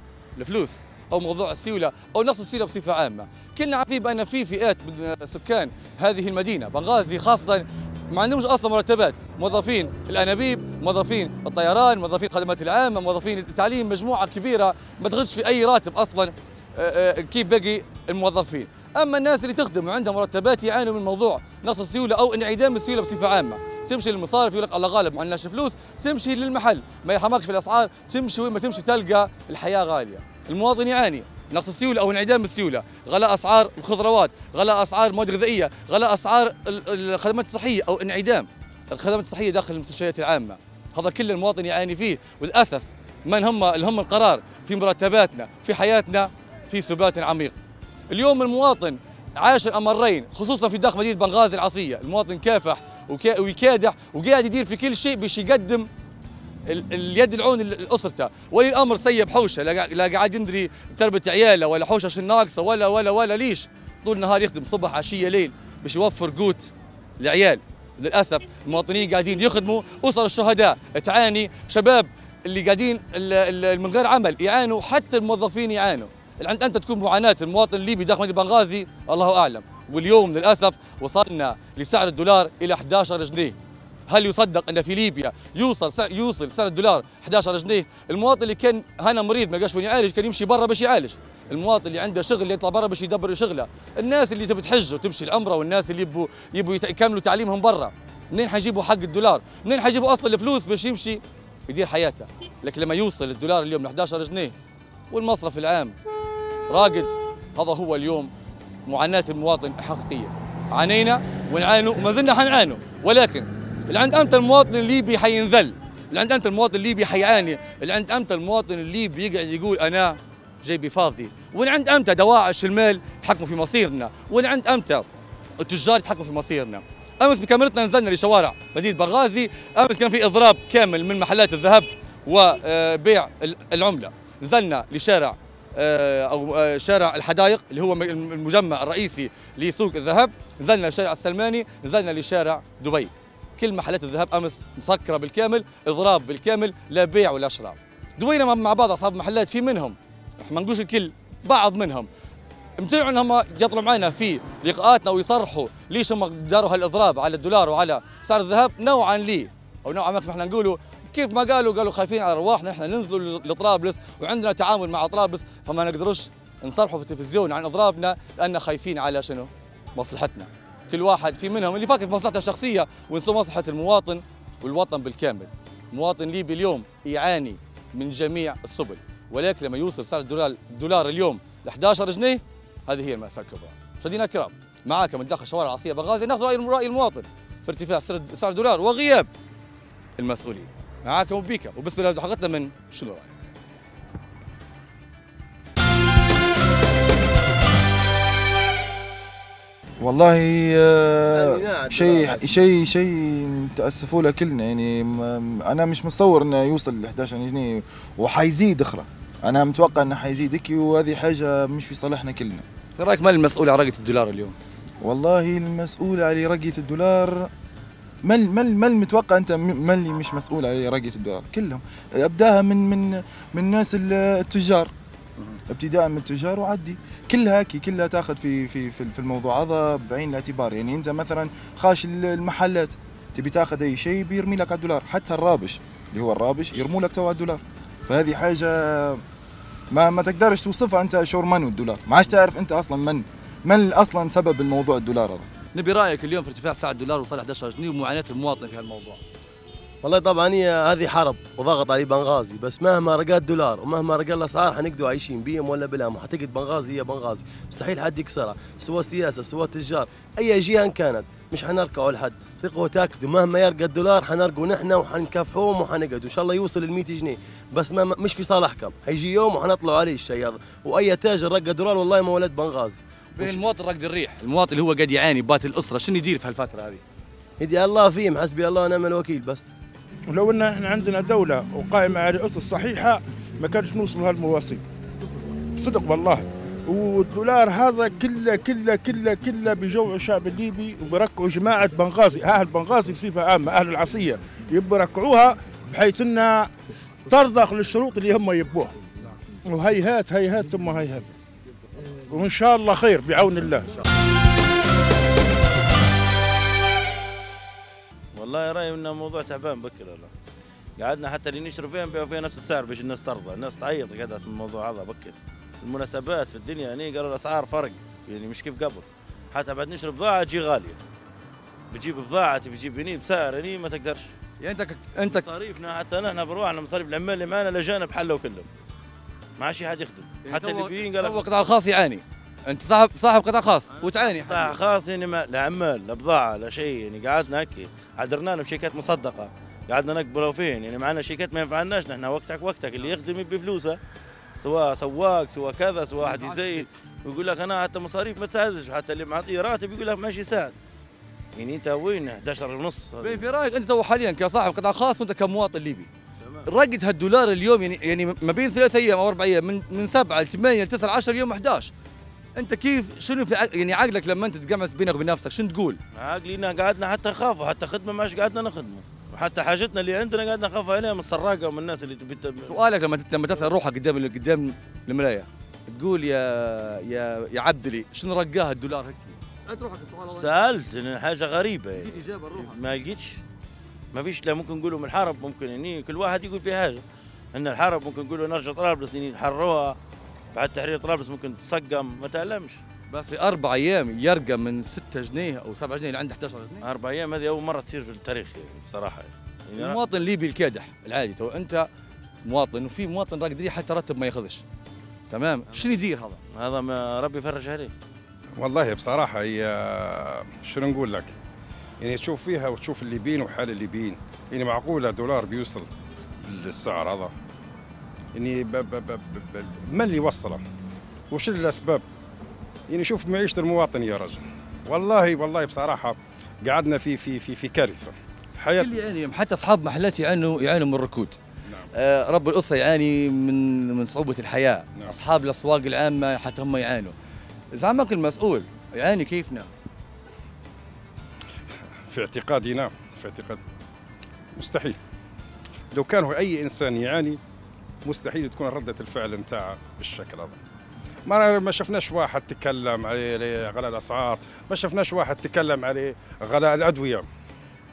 الفلوس أو موضوع السيولة أو نقص السيولة بصفة عامة. كلنا عارفين بأن في فئات من سكان هذه المدينة بنغازي خاصة ما عندهمش أصلا مرتبات، موظفين الأنابيب، موظفين الطيران، موظفين الخدمات العامة، موظفين التعليم، مجموعة كبيرة ما تغش في أي راتب أصلا آه، آه، كيف باقي الموظفين. أما الناس اللي تخدم وعندها مرتبات يعانوا من موضوع نقص السيولة أو انعدام السيولة بصفة عامة. تمشي للمصارف يقول لك الله غالب ما عندناش فلوس. تمشي للمحل ما يرحمكش في الأسعار. تمشي وين ما تمشي تلقى الحياة غالية. المواطن يعاني. نقص السيولة أو انعدام السيولة. غلاء أسعار الخضروات غلاء أسعار المواد الغذائيه غلاء أسعار ال- الخدمات الصحية أو انعدام. الخدمات الصحية داخل المستشفيات العامة. هذا كل المواطن يعاني فيه. وللأسف من هم الهم القرار في مرتباتنا في حياتنا في سبات عميق. اليوم المواطن عاش الأمرين خصوصا في داخل مدينة بنغازي العاصيه المواطن كافح ويكادح وقاعد يدير في كل شيء باش يقدم ال- اليد العون لأسرته. ولي الامر سيب حوشة لا قاعد- يندري تربة عياله ولا حوشة شو ناقصة ولا ولا ولا ليش. طول النهار يخدم صبح عشية ليل باش يوفر قوت لعيال. للأسف المواطنين قاعدين يخدموا. أسر الشهداء تعاني شباب اللي قاعدين من غير عمل يعانوا حتى الموظفين يعانوا. عند أنت تكون معاناة المواطن الليبي داخل مدينه بنغازي الله أعلم. واليوم للأسف وصلنا لسعر الدولار إلى 11 جنيه. هل يصدق أن في ليبيا يوصل سعر يوصل سعر الدولار 11 جنيه؟ المواطن اللي كان هنا مريض ما لقاش وين يعالج كان يمشي برا باش يعالج. المواطن اللي عنده شغل اللي يطلع برا باش يدبر شغله. الناس اللي تبي تحج وتمشي العمرة والناس اللي يبوا يبوا يكملوا تعليمهم برا. منين حيجيبوا حق الدولار؟ منين حيجيبوا أصلا الفلوس باش يمشي؟ يدير حياته. لكن لما يوصل الدولار اليوم ل 11 جنيه والمصرف العام راقد. هذا هو اليوم معاناة المواطن الحقيقية. عانينا ونعانوا وما زلنا حنعانوا. ولكن اللي عند أمتى المواطن الليبي حينذل. اللي عند أمتى المواطن الليبي حيعاني. اللي عند أمتى المواطن الليبي يقعد يقول أنا جيبي فاضي وين عند أمتى دواعش المال يتحكموا في مصيرنا. وين عند أمتى التجار يتحكموا في مصيرنا. أمس بكاميرتنا نزلنا لشوارع مدينه بنغازي أمس كان في إضراب كامل من محلات الذهب وبيع العملة. نزلنا لشارع أو آه، شارع الحدائق اللي هو المجمع الرئيسي لسوق الذهب. نزلنا لشارع السلماني نزلنا لشارع دبي. كل محلات الذهب أمس مسكرة بالكامل إضراب بالكامل لا بيع ولا شراء. دوينا مع بعض أصحاب المحلات في منهم ما نقولش الكل؟ بعض منهم. امتنعوا انهم يطلعوا معنا في لقاءاتنا ويصرحوا ليش هم داروا هالإضراب على الدولار وعلى سعر الذهب. نوعا لي أو نوعا ما كيف إحنا نقولوا كيف ما قالوا قالوا خايفين على ارواحنا إحنا ننزلوا لطرابلس وعندنا تعامل مع طرابلس فما نقدروش نصرحوا في التلفزيون عن اضرابنا لأن خايفين على شنو؟ مصلحتنا. كل واحد في منهم اللي فاكر في مصلحته الشخصية وينسوا مصلحة المواطن والوطن بالكامل. مواطن ليبي اليوم يعاني من جميع السبل ولكن لما يوصل سعر الدولار الدولار اليوم ل 11 جنيه هذه هي المأساة الكبرى. مشاهدينا الكرام معاك من داخل شوارع العاصمة بنغازي ناخذ رأي المواطن في ارتفاع سعر الدولار وغياب المسؤولين. معاكم وبيكا وبسم الله حلقتنا من شنو رأيك؟ والله آه، شيء. شيء شيء نتاسفوا له كلنا يعني أنا مش متصور إنه يوصل ل 11 جنيه وحيزيد أخرى. أنا متوقع إنه حيزيد هيك وهذه حاجة مش في صالحنا كلنا. في رأيك من المسؤول عن رقة الدولار اليوم؟ والله المسؤول على رقية الدولار من من من متوقع أنت من اللي مش مسؤول على رقية الدولار كلهم. أبداها من من من الناس ال- التجار. ابتداء من التجار وعدي. كلها هيك كلها تاخذ في في في الموضوع هذا بعين الاعتبار. يعني أنت مثلا خاش ال- المحلات تبي تاخذ أي شيء بيرمي لك على الدولار حتى الرابش اللي هو الرابش يرموا لك تو على الدولار فهذه حاجة ما ما تقدرش توصفها أنت شور من الدولار ما عادش تعرف أنت أصلا من من أصلا سبب الموضوع الدولار هذا. نبي رأيك اليوم في ارتفاع سعر الدولار وصل 11 جنيه ومعاناة المواطن في هالموضوع؟ والله طبعا هي هذه حرب وضغط علي بنغازي بس مهما رقى الدولار ومهما رقى الأسعار حنقدروا عايشين بيهم ولا بلا حتقعد بنغازي هي بنغازي. مستحيل حد يكسرها سواء سياسة سواء تجار أي جهة كانت. مش حنركعوا لحد ثقوا وتاكدوا مهما يرقى الدولار حنرقوا نحن وحنكافحوهم وحنقعدوا. إن شاء الله يوصل ال 100 جنيه. بس ما مش في صالحكم. حيجي يوم وحنطلعوا عليه الشيء هذا وأي تاجر رقى دولار والله ما ولد بنغازي. بين المواطن رقد الريح؟ المواطن اللي هو قاعد يعاني بات الأسرة شنو يدير في هالفترة هذه؟ يدي الله فيهم حسبي الله ونعم الوكيل بس. ولو إن إحنا عندنا دولة وقائمة على أسس صحيحة ما كانش نوصل لهالمواصيل. صدق والله والدولار هذا كله كله كله كله بيجوع الشعب الليبي وبركعوا جماعة بنغازي. أهل بنغازي بصفة عامة أهل العصية. يبوا يركعوها بحيث إنها ترضخ للشروط اللي هم يبوها. وهيهات هيهات ثم هيهات. وإن شاء الله خير بعون الله. والله رايي انه موضوع تعبان بكر والله قعدنا حتى اللي نشرب فيها نبيعوا فيها نفس السعر باش الناس ترضى. الناس تعيط قاعدة من الموضوع هذا بكر المناسبات في الدنيا هني قالوا الأسعار فرق. يعني مش كيف قبل. حتى بعد نشرب بضاعة تجي غالية. بتجيب بضاعة تبي تجيب هني بسعر هني ما تقدرش. يعني أنت أنت مصاريفنا حتى نحن بروحنا مصاريف العمال اللي معنا الاجانب حلوا كلهم. ما عادش حد يخدم حتى الليبيين هو قالوا قطاع خاص يعاني. أنت صاحب صاحب قطاع خاص وتعاني قطاع خاص يعني ما لا عمال لا بضاعة لا شيء يعني قعدنا هكي عدرنا لهم شيكات مصدقة. قعدنا نكبروا فين؟ يعني معنا شيكات ما ينفعناش. نحن وقتك وقتك اللي يخدم بفلوسه سواء سواق سواء كذا سواء واحد يزيد. ويقول لك أنا حتى مصاريف ما تساعدش. حتى اللي معطيه راتب يقول لك ماشي يساعد يعني أنت وين؟ 11 ونص. في رأيك أنت تو حاليا كصاحب قطاع خاص وأنت كمواطن ليبي؟ رقة هالدولار اليوم يعني يعني ما بين ثلاث أيام أو أربع أيام من من سبعة ل 8 ل 9 10 يوم 11 أنت كيف شنو في عق- يعني عقلك لما أنت تقمص بينك وبين نفسك شنو تقول؟ عقلينا قعدنا حتى نخافوا حتى خدمة ماش قعدنا نخدمه وحتى حاجتنا اللي عندنا قعدنا نخاف عليها من السراقة ومن الناس اللي تبي تب- سؤالك لما لما تسأل روحك قدام قدام المراية تقول يا يا يا عبدلي شنو رقاه الدولار هيك؟ سألت روحك السؤال سألت إن حاجة غريبة يعني. لقيت إجابة لروحك ما لقيتش ما فيش لا ممكن نقولوا من الحرب ممكن يعني كل واحد يقول في حاجة. إن الحرب ممكن نقولوا نرجع طرابلس يعني يحرروها بعد تحرير طرابلس ممكن تسقم ما تعلمش بس في أربع أيام يرقى من 6 جنيه أو 7 جنيه اللي عنده 11 جنيه. أربع أيام هذه أول مرة تصير في التاريخ يعني بصراحة. يعني المواطن الليبي الكادح العادي تو أنت مواطن وفي مواطن راقد لي حتى راتب ما ياخذش. تمام. شنو يدير هذا؟ هذا ما ربي يفرج عليه. والله بصراحة هي شنو نقول لك؟ يعني تشوف فيها وتشوف الليبيين وحال الليبيين يعني معقولة دولار بيوصل للسعر هذا؟ يعني ب ب ب ب ب ما اللي وصله؟ وش الأسباب؟ يعني شوف معيشة المواطن يا رجل. والله والله بصراحة قعدنا في في في في كارثة. حياة الكل يعاني حتى أصحاب محلات يعانوا يعانوا من الركود. نعم. آه رب الأسرة يعاني من من صعوبة الحياة. نعم. أصحاب الأسواق العامة حتى هم يعانوا. زعمك المسؤول يعاني كيفنا؟ في اعتقادي نعم في اعتقادي مستحيل. لو كان أي إنسان يعاني مستحيل تكون ردة الفعل نتاعه بالشكل هذا. ما ما شفناش واحد تكلم عليه غلاء الأسعار ما شفناش واحد تكلم عليه غلاء الأدوية.